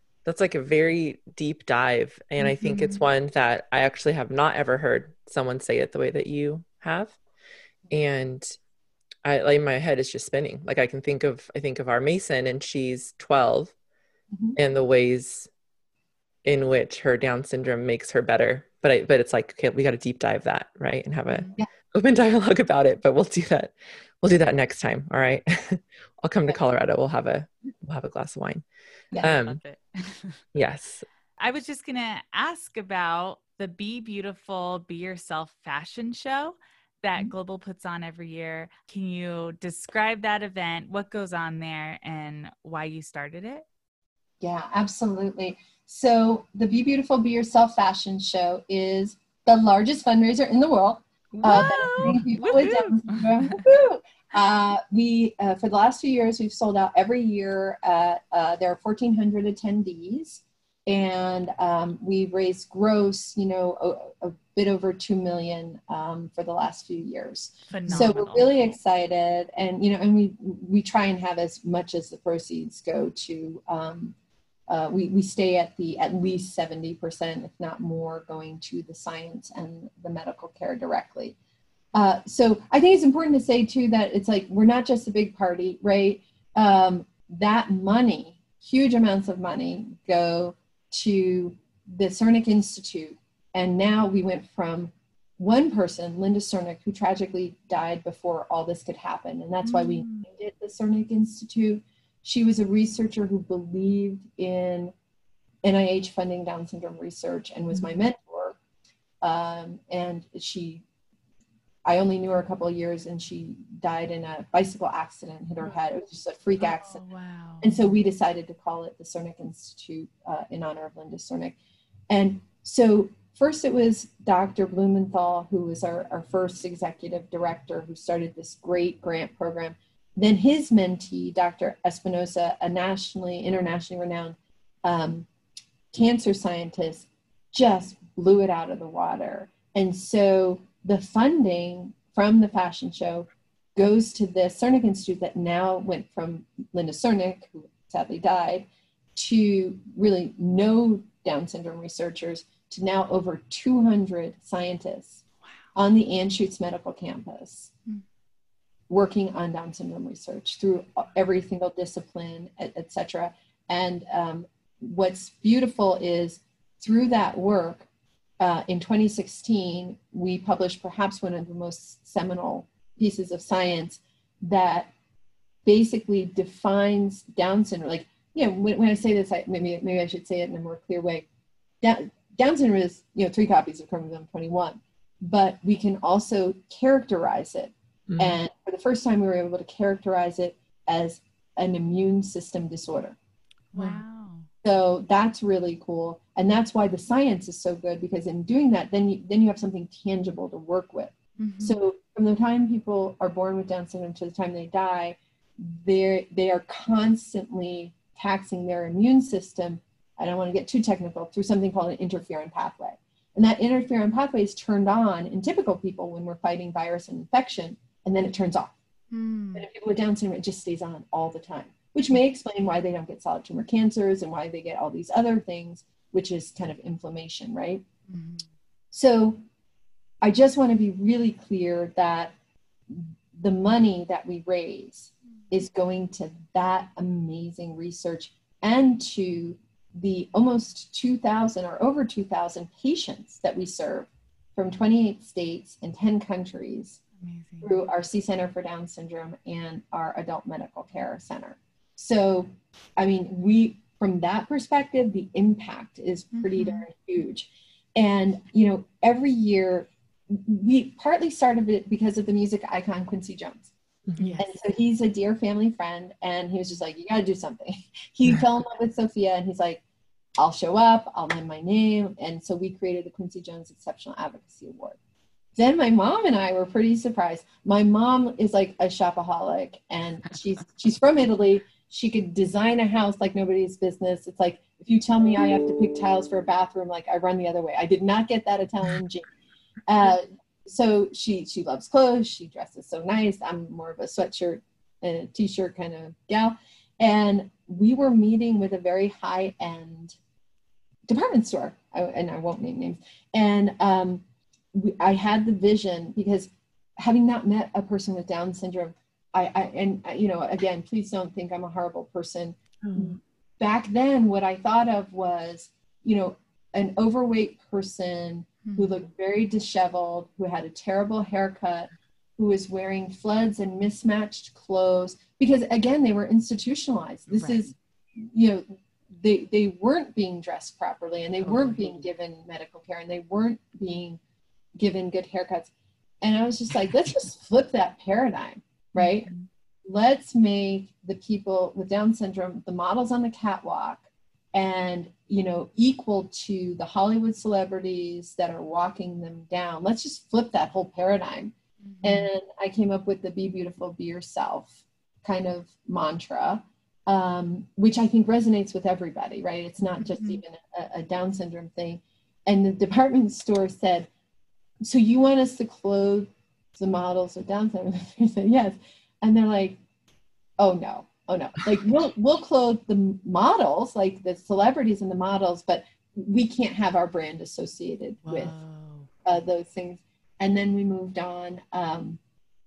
that's like a very deep dive and mm-hmm. i think it's mm-hmm. one that i actually have not ever heard someone say it the way that you have and i like my head is just spinning like i can think of i think of our mason and she's 12 mm-hmm. and the ways in which her down syndrome makes her better but I, but it's like okay we got to deep dive that right and have a yeah. open dialogue about it but we'll do that we'll do that next time all right i'll come to colorado we'll have a we'll have a glass of wine yeah, um, yes. I was just to ask about the Be Beautiful, Be Yourself fashion show that mm-hmm. Global puts on every year. Can you describe that event, what goes on there, and why you started it? Yeah, absolutely. So, the Be Beautiful, Be Yourself fashion show is the largest fundraiser in the world. Uh, uh, we uh, for the last few years we've sold out every year. At, uh, there are 1,400 attendees, and um, we've raised gross, you know, a, a bit over two million um, for the last few years. Phenomenal. So we're really excited, and you know, and we we try and have as much as the proceeds go to. Um, uh, we, we stay at the at least 70% if not more going to the science and the medical care directly uh, so I think it's important to say too that it's like we're not just a big party, right? Um, that money, huge amounts of money, go to the Crnic Institute, and now we went from one person, Linda Crnic, who tragically died before all this could happen, and that's mm. why we mm. named it the Crnic Institute. She was a researcher who believed in NIH funding Down syndrome research and was my mentor. Um, and she I only knew her a couple of years and she died in a bicycle accident, hit her head. It was just a freak oh, accident. Wow. And so we decided to call it the Crnic Institute uh, in honor of Linda Crnic. And so first it was Dr. Blumenthal, who was our, our first executive director who started this great grant program. Then his mentee, Dr. Espinosa, a nationally, internationally renowned um, cancer scientist, just blew it out of the water. And so the funding from the fashion show goes to the Crnic Institute that now went from Linda Crnic, who sadly died, to really no Down syndrome researchers to now over 200 scientists wow. on the Anschutz Medical Campus. Working on Down syndrome research through every single discipline, etc. And um, what's beautiful is through that work, uh, in 2016, we published perhaps one of the most seminal pieces of science that basically defines Down syndrome. Like, you know, when, when I say this, I, maybe maybe I should say it in a more clear way. Down, Down syndrome is, you know, three copies of chromosome 21, but we can also characterize it. Mm-hmm. And the first time, we were able to characterize it as an immune system disorder. Wow. So that's really cool. And that's why the science is so good because in doing that, then you, then you have something tangible to work with. Mm-hmm. So from the time people are born with Down syndrome to the time they die, they they are constantly taxing their immune system. I don't want to get too technical through something called an interferon pathway. And that interferon pathway is turned on in typical people when we're fighting virus and infection, and then it turns off. Mm. And in people with Down syndrome, it just stays on all the time, which may explain why they don't get solid tumor cancers and why they get all these other things, which is kind of inflammation, right? Mm. So I just want to be really clear that the money that we raise is going to that amazing research and to the almost 2,000 or over 2,000 patients that we serve from 28 states and 10 countries Amazing. through our Sie Center for Down Syndrome and our Adult Medical Care Center. So, I mean, we, from that perspective, the impact is pretty mm-hmm. darn huge. And, you know, every year, we partly started it because of the music icon Quincy Jones. Mm-hmm. Yes. And so he's a dear family friend, and he was just like, You got to do something. he fell in love with Sophia, and he's like, I'll show up, I'll name my name. And so we created the Quincy Jones Exceptional Advocacy Award. Then my mom and I were pretty surprised. My mom is like a shopaholic and she's she's from Italy. She could design a house like nobody's business. It's like if you tell me I have to pick tiles for a bathroom, like I run the other way. I did not get that Italian gene. Uh, so she she loves clothes. She dresses so nice. I'm more of a sweatshirt and a t-shirt kind of gal. And we were meeting with a very high end department store, and I won't name names. And um, we, I had the vision because having not met a person with Down syndrome, I, I and you know, again, please don't think I'm a horrible person. Mm. Back then, what I thought of was, you know, an overweight person mm. who looked very disheveled, who had a terrible haircut, who was wearing floods and mismatched clothes because again they were institutionalized this right. is you know they they weren't being dressed properly and they totally. weren't being given medical care and they weren't being given good haircuts and i was just like let's just flip that paradigm right mm-hmm. let's make the people with down syndrome the models on the catwalk and you know equal to the hollywood celebrities that are walking them down let's just flip that whole paradigm mm-hmm. and i came up with the be beautiful be yourself kind of mantra um, which I think resonates with everybody, right? It's not just mm-hmm. even a, a, Down syndrome thing. And the department store said, So you want us to clothe the models with Down syndrome? I said, Yes. And they're like, Oh no, oh no. Like we'll we'll clothe the models, like the celebrities and the models, but we can't have our brand associated wow. with uh, those things. And then we moved on um,